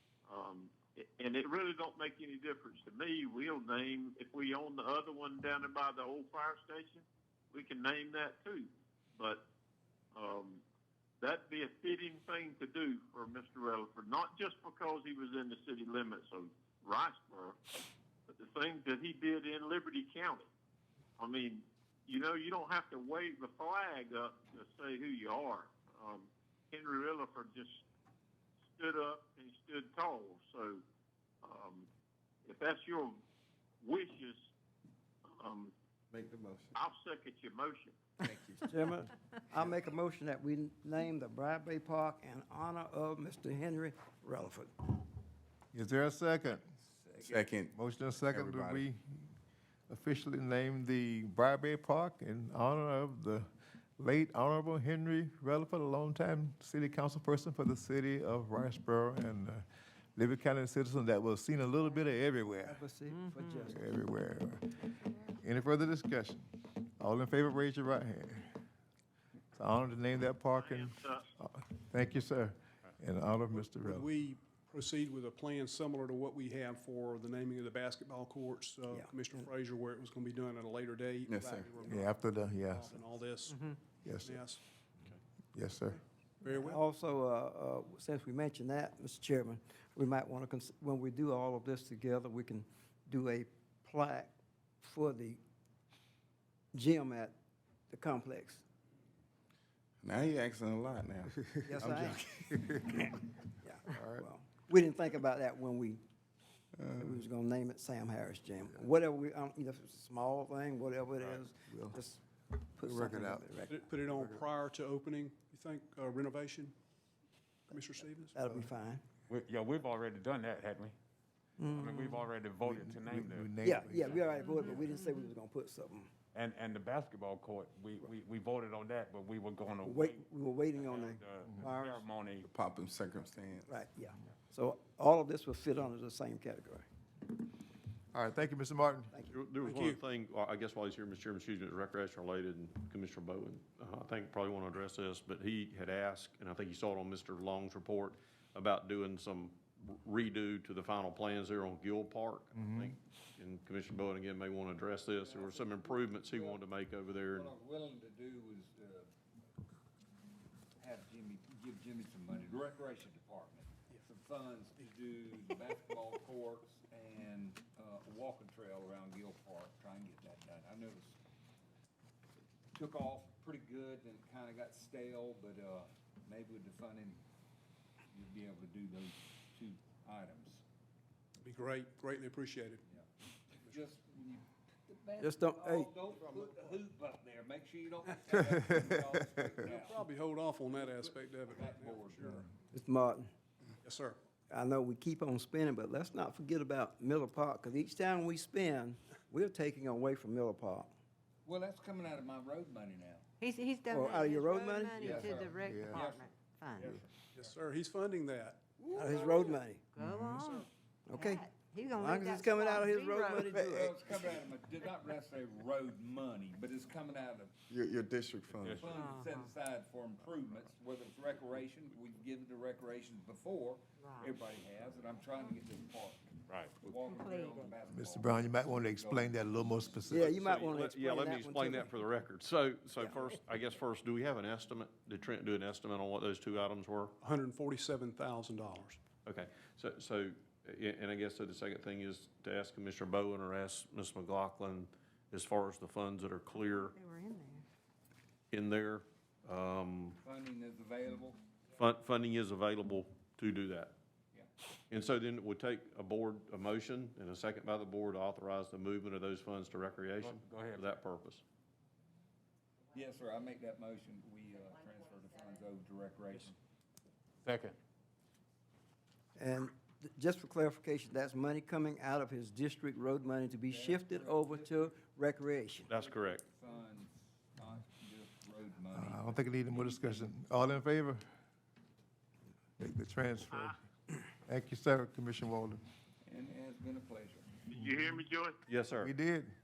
Um, it- and it really don't make any difference to me. We'll name if we own the other one down there by the old fire station, we can name that too. But um, that'd be a fitting thing to do for Mr. Rutherford, not just because he was in the city limits of Riceboro, but the things that he did in Liberty County. I mean, you know, you don't have to wave the flag up to say who you are. Um, Henry Rutherford just stood up and he stood tall. So, um, if that's your wishes, um, Make the motion. I'll second your motion. Thank you. Chairman, I make a motion that we name the Bradbury Park in honor of Mr. Henry Rutherford. Is there a second? Second. Motion and second that Everybody. we officially name the Briarberry Park in honor of the late Honorable Henry Rutherford, a longtime city councilperson for the city of Riceboro and uh, Liberty County citizen that was seen a little bit of everywhere, Let's see, for justice. everywhere. Any further discussion? All in favor, raise your right hand. It's an honor to name that park and, Uh, thank you, sir, in honor of Mr. Would Rutherford. we proceed with a plan similar to what we have for the naming of the basketball courts, uh, Yeah. Commissioner Frazier, where it was going to be done at a later date? Yes, sir. Yeah, after the, yes, And all this, yes, sir. yes, yes, sir. very well. Also, uh, uh, since we mentioned that, Mr. Chairman, we might want to, when we do all of this together, we can do a plaque for the gym at the complex. Now you asking a lot now. Yes, I'm I am. joking. Yeah, well, we didn't think about that when we, said we was gonna name it Sam Harris Gym. Whatever we, I don't, you know, if it's a small thing, whatever it is, just put we'll work something it up out. there. Put it- Put it on prior to opening, you think, uh, renovation, Commissioner Stevens? That'll be fine. We- Yeah, we've already done that, haven't we? I mean, Mm. we've already voted to name We them. named Yeah, it. yeah, we already voted, but we didn't say we was gonna put something. And, and the basketball court, we, we, we voted on that, but we were going to Wait, wait we were waiting on the the, the virus. ceremony. Pop in circumstance. right, yeah. So all of this will fit under the same category. All right, thank you, Mr. Martin. There- There was Thank one you. other thing, uh, I guess while he's here, Mr. Chairman, excuse me, it's recreation related, and Commissioner Bowen, uh, I think probably want to address this, but he had asked, and I think you saw it on Mr. Long's report, about doing some redo to the final plans there on Gill Park. Mm-hmm. I think, and Commissioner Bowen again may want to address this, there were some improvements he wanted to make over there. and- What I'm willing to do is, uh, have Jimmy, give Jimmy some money, the recreation department, some funds to do the basketball courts and, uh, a walking trail around Gill Park, try and get that done. I know it's took off pretty good and kinda got stale, but, uh, maybe with the funding, you'll be able to do those two items, Be great, greatly appreciated. yeah. Just when you put the Just don't- basketball, hey. Don't put the hoop up there, make sure you don't. put that hoop out. Probably hold off on that aspect of it right now, Backboard, for sure. Mr. Martin, Yes, sir. I know we keep on spending, but let's not forget about Miller Park, because each time we spend, we're taking away from Miller Park. Well, that's coming out of my road money now. He's, he's Well, donating out of your his road road money? money Yes, to sir. the rec Yes. department fund. Yes, sir, he's funding that. Out of his road money. Go on. Okay. Pat, He's As gonna long leave as it's that coming out spot of his road zero. money, do Well, it. it's coming out of my, did not necessarily road money, but it's coming out of Your, your district funds. Uh-huh. funds set aside for improvements, whether it's recreation, we've given to recreation before, Right. everybody has, and I'm trying to get this park. Right. the Walking trail and Mr. basketball. Brown, you might want to explain that a little more Yeah, specific. you might So, want to let- explain Yeah, that one. let me explain to that for the record. So, so first, I guess first, do we have an estimate? Did Trent do an estimate on what those two items were? $147,000. Okay, so, so, a- and I guess so the second thing is to ask Commissioner Bowen or ask Ms. McLaughlin, as far as the funds that are clear They were in there. in there, um, Funding is available, fun, funding is available to do that. yeah. And so then it would take a board, a motion and a second by the board to authorize the movement of those funds to recreation. Go- go ahead. For that purpose. Yes, sir, I make that motion, we, uh, transfer the funds over to recreation. Second. And th- just for clarification, that's money coming out of his district road money to be shifted over to recreation. That's correct. Funds, not just road Uh, money. I don't think we need any more discussion. All in favor? Make the transfer. Thank you, sir, Commissioner Walden. And it has been a pleasure. Did you hear me, Joy? Yes, sir. We did.